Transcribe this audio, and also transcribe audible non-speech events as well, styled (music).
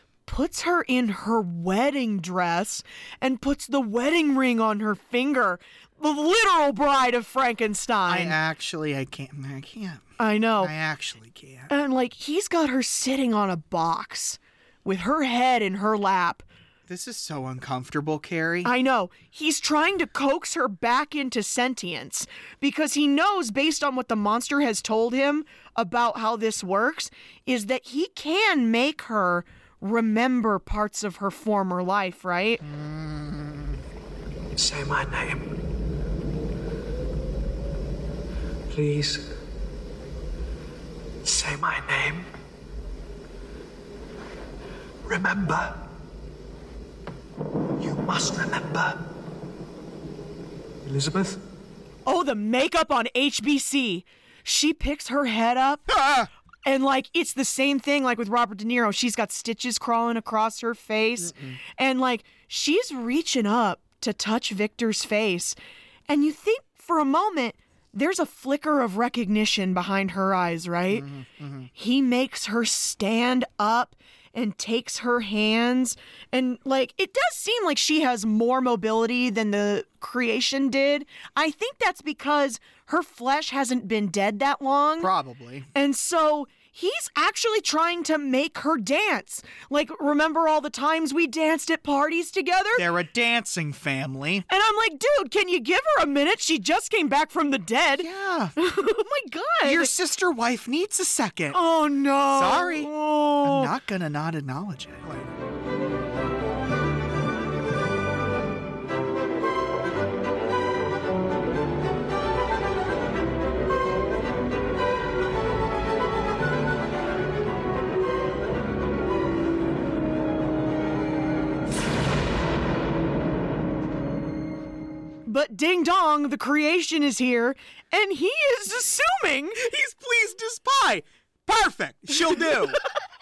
puts her in her wedding dress, and puts the wedding ring on her finger. The literal bride of I Frankenstein. actually, I can't. I can't. I know. I actually can't. And like he's got her sitting on a box with her head in her lap. This is so uncomfortable, Carrie. I know. He's trying to coax her back into sentience because he knows based on what the monster has told him about how this works is that he can make her remember parts of her former life, right? Say my name. Please. Say my name. Remember. You must remember. Elizabeth? Oh, the makeup on HBC. She picks her head up. And like it's the same thing like with Robert De Niro. She's got stitches crawling across her face. And like she's reaching up to touch Victor's face. And you think for a moment there's a flicker of recognition behind her eyes, right? He makes her stand up and takes her hands and like it does seem like she has more mobility than the creation did. I think that's because her flesh hasn't been dead that long. Probably. And so he's actually trying to make her dance. Like remember all the times we danced at parties together? They're a dancing family. And I'm like, dude, can you give her a minute? She just came back from the dead. Yeah. (laughs) oh my god. Your sister wife needs a second. Oh no. Sorry. Oh. I'm not gonna not acknowledge it. Like, Elizabeth? But ding dong, the creation is here, and he is (laughs) assuming he's pleased as pie. Perfect. She'll do. (laughs)